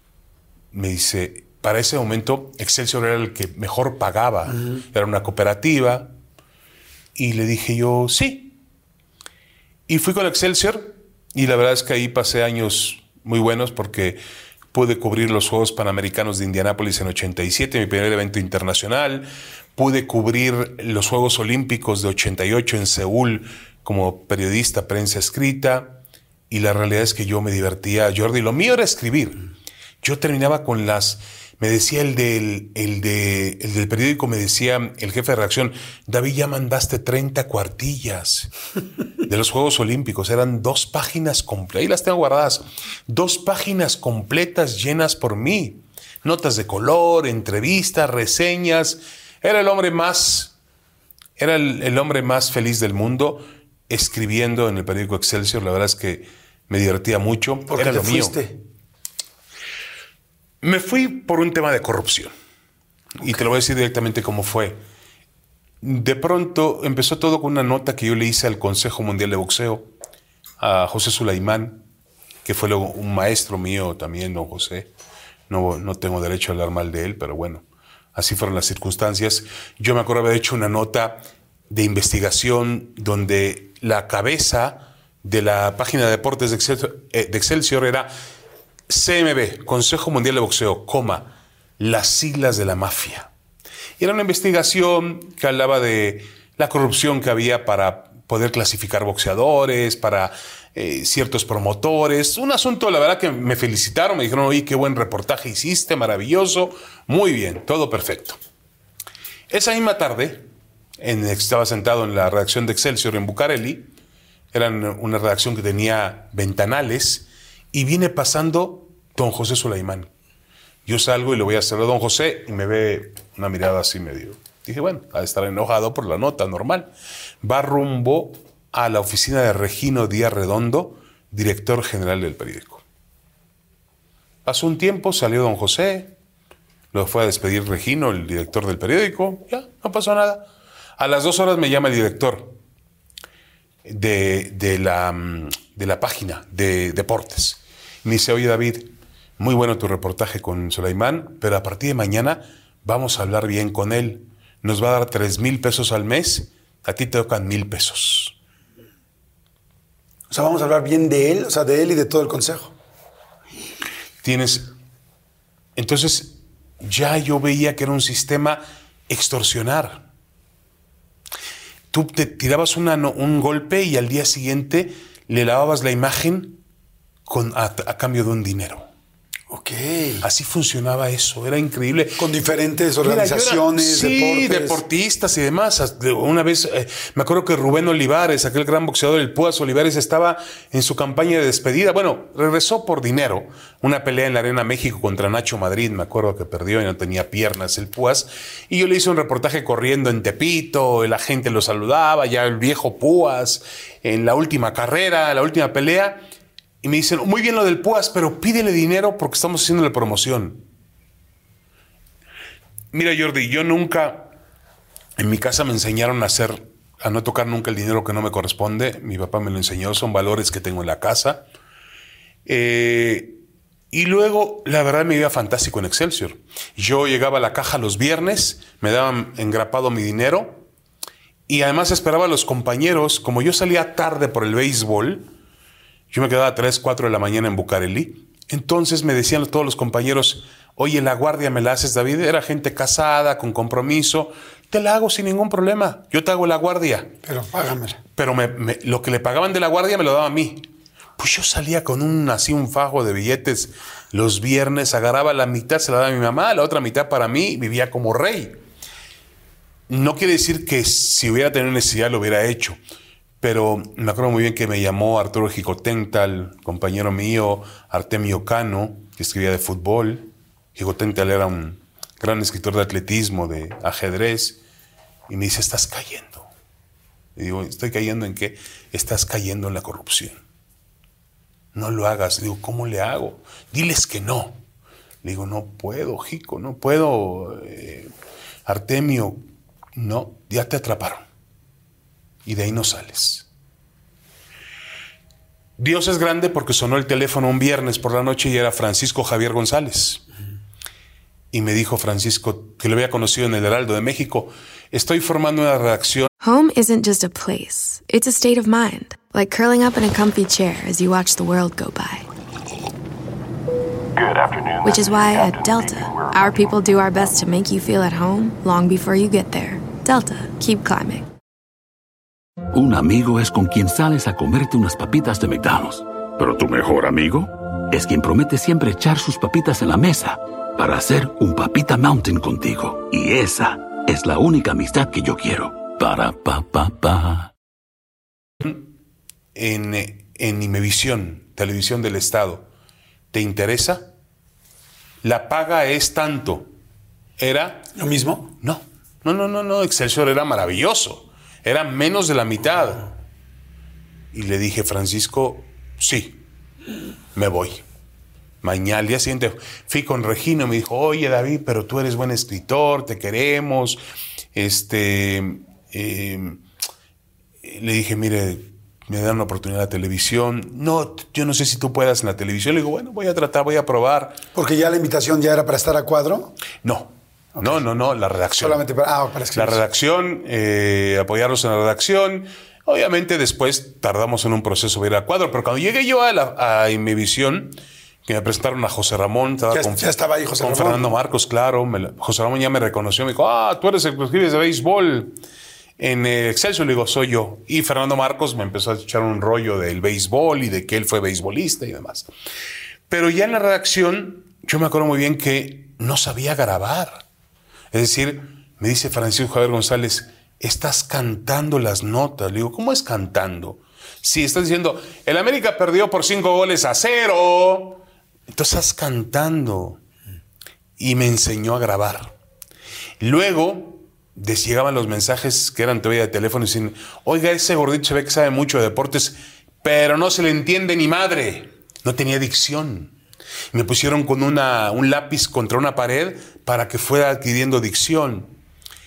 Me dice, para ese momento Excelsior era el que mejor pagaba, era una cooperativa, y le dije yo, sí. Y fui con Excelsior y la verdad es que ahí pasé años muy buenos porque pude cubrir los Juegos Panamericanos de Indianápolis en 87, mi primer evento internacional, pude cubrir los Juegos Olímpicos de 88 en Seúl como periodista, prensa escrita, y la realidad es que yo me divertía, Jordi, lo mío era escribir. Yo terminaba con las me decía el del, el, de, el del periódico, me decía el jefe de redacción, David, ya mandaste 30 cuartillas de los Juegos Olímpicos. Eran dos páginas completas, ahí las tengo guardadas, dos páginas completas llenas por mí. Notas de color, entrevistas, reseñas. Era el hombre más, era el, el hombre más feliz del mundo escribiendo en el periódico Excelsior. La verdad es que me divertía mucho. ¿Por qué era te lo mío. Me fui por un tema de corrupción. Y te lo voy a decir directamente cómo fue. De pronto empezó todo con una nota que yo le hice al Consejo Mundial de Boxeo, a José Sulaimán, que fue luego un maestro mío también, don José. No, no tengo derecho a hablar mal de él, pero bueno, así fueron las circunstancias. Yo me acuerdo haber hecho una nota de investigación donde la cabeza de la página de deportes de eh, de Excelsior era CMB, Consejo Mundial de Boxeo, coma, las siglas de la mafia. Y era una investigación que hablaba de la corrupción que había para poder clasificar boxeadores, para eh, ciertos promotores. Un asunto, la verdad, que me felicitaron, me dijeron, oye, qué buen reportaje hiciste, maravilloso, muy bien, todo perfecto. Esa misma tarde, en, estaba sentado en la redacción de Excelsior en Bucareli, era una redacción que tenía ventanales, y viene pasando don José Sulaimán. Yo salgo y le voy a hacer a don José y me ve una mirada así medio. Dije, bueno, ha de estar enojado por la nota, normal. Va rumbo a la oficina de Regino Díaz Redondo, director general del periódico. Pasó un tiempo, salió don José, lo fue a despedir Regino, el director del periódico, ya, no pasó nada. A las dos horas me llama el director de, de la, mm, de la página de deportes. Me dice, oye David, muy bueno tu reportaje con Sulaimán, pero a partir de mañana vamos a hablar bien con él. Nos va a dar tres mil pesos al mes, a ti te tocan mil pesos. O sea, vamos a hablar bien de él, o sea, de él y de todo el consejo. Tienes. Entonces, ya yo veía que era un sistema extorsionar. Tú te tirabas una un golpe y al día siguiente le lavabas la imagen con, a, a cambio de un dinero. Ok. Así funcionaba eso, era increíble. Con diferentes Mira, yo era- organizaciones, sí, deportes. deportistas y demás. Una vez, eh, me acuerdo que Rubén Olivares, aquel gran boxeador, el Púas Olivares, estaba en su campaña de despedida. Bueno, regresó por dinero. Una pelea en la Arena México contra Nacho Madrid. Me acuerdo que perdió y no tenía piernas el Púas. Y yo le hice un reportaje corriendo en Tepito. La gente lo saludaba, ya el viejo Púas, en la última carrera, la última pelea. Y me dicen, muy bien lo del Púas, pero pídele dinero porque estamos haciendo la promoción. Mira, Jordi, yo nunca, en mi casa me enseñaron a hacer, a no tocar nunca el dinero que no me corresponde. Mi papá me lo enseñó, son valores que tengo en la casa. Eh, y luego, la verdad, me iba fantástico en Excelsior. Yo llegaba a la caja los viernes, me daban engrapado mi dinero y además esperaba a los compañeros, como yo salía tarde por el béisbol, yo me quedaba a 3, 4 de la mañana en Bucareli. Entonces me decían todos los compañeros, oye, la guardia me la haces, David. Era gente casada, con compromiso. Te la hago sin ningún problema. Yo te hago la guardia. Pero págamela. Pero me- me- lo que le pagaban de la guardia me lo daba a mí. Pues yo salía con un así un fajo de billetes los viernes, agarraba la mitad, se la daba a mi mamá, la otra mitad para mí, vivía como rey. No quiere decir que si hubiera tenido necesidad lo hubiera hecho, pero me acuerdo muy bien que me llamó Arturo Jicotental, compañero mío, Artemio Cano, que escribía de fútbol. Jicotental era un gran escritor de atletismo, de ajedrez, y me dice, estás cayendo. Y digo, ¿estoy cayendo en qué? Estás cayendo en la corrupción. No lo hagas. Digo, ¿cómo le hago? Diles que no. Le digo, no puedo, Jico, no puedo. eh, Artemio, no, ya te atraparon. Y de ahí no sales. Dios es grande porque sonó el teléfono un viernes por la noche y era Francisco Javier González. Y me dijo Francisco, que lo había conocido en el Heraldo de México, estoy formando una redacción Home isn't just a place, it's a state of mind, like curling up in a comfy chair as you watch the world go by. Good afternoon. Which is why at Delta, our people do our best to make you feel at home long before you get there. Delta, keep climbing. Un amigo es con quien sales a comerte unas papitas de McDonald's. Pero tu mejor amigo es quien promete siempre echar sus papitas en la mesa para hacer un papita mountain contigo. Y esa es la única amistad que yo quiero. Para pa pa pa. En, eh, en Imevisión, Televisión del Estado, ¿te interesa? La paga es tanto. ¿Era? ¿Lo mismo? No, no, no, no, no. Excelsior era maravilloso. Era menos de la mitad. Y le dije, Francisco, sí, me voy. Mañana, al día siguiente, fui con Regino y me dijo, oye David, pero tú eres buen escritor, te queremos. Este, eh, le dije, mire, me dan una oportunidad en la televisión. No, yo no sé si tú puedas en la televisión. Le digo, bueno, voy a tratar, voy a probar. Porque ya la invitación ya era para estar a cuadro. No, no, no, no, la redacción. Solamente para, ah, para La escribir. redacción, eh, apoyarlos en la redacción. Obviamente después tardamos en un proceso de ir a cuadro, pero cuando llegué yo a, la, a que me presentaron a José Ramón, estaba Ya- con, ya estaba ahí José con Ramón. Fernando Marcos, claro. me la- José Ramón ya me reconoció, me dijo, ah, tú eres el que escribes de béisbol en eh, Excelsior. Le digo, soy yo. Y Fernando Marcos me empezó a echar un rollo del béisbol y de que él fue beisbolista y demás. Pero ya en la redacción, yo me acuerdo muy bien que no sabía grabar. Es decir, me dice Francisco Javier González, estás cantando las notas. Le digo, ¿cómo es cantando? Sí, estás diciendo, el América perdió por cinco goles a cero. Entonces estás cantando. Y me enseñó a grabar. Luego llegaban los mensajes que eran todavía de teléfono y dicen, oiga, ese gordito se ve que sabe mucho de deportes, pero no se le entiende ni madre. No tenía dicción. Me pusieron con una, un lápiz contra una pared para que fuera adquiriendo dicción.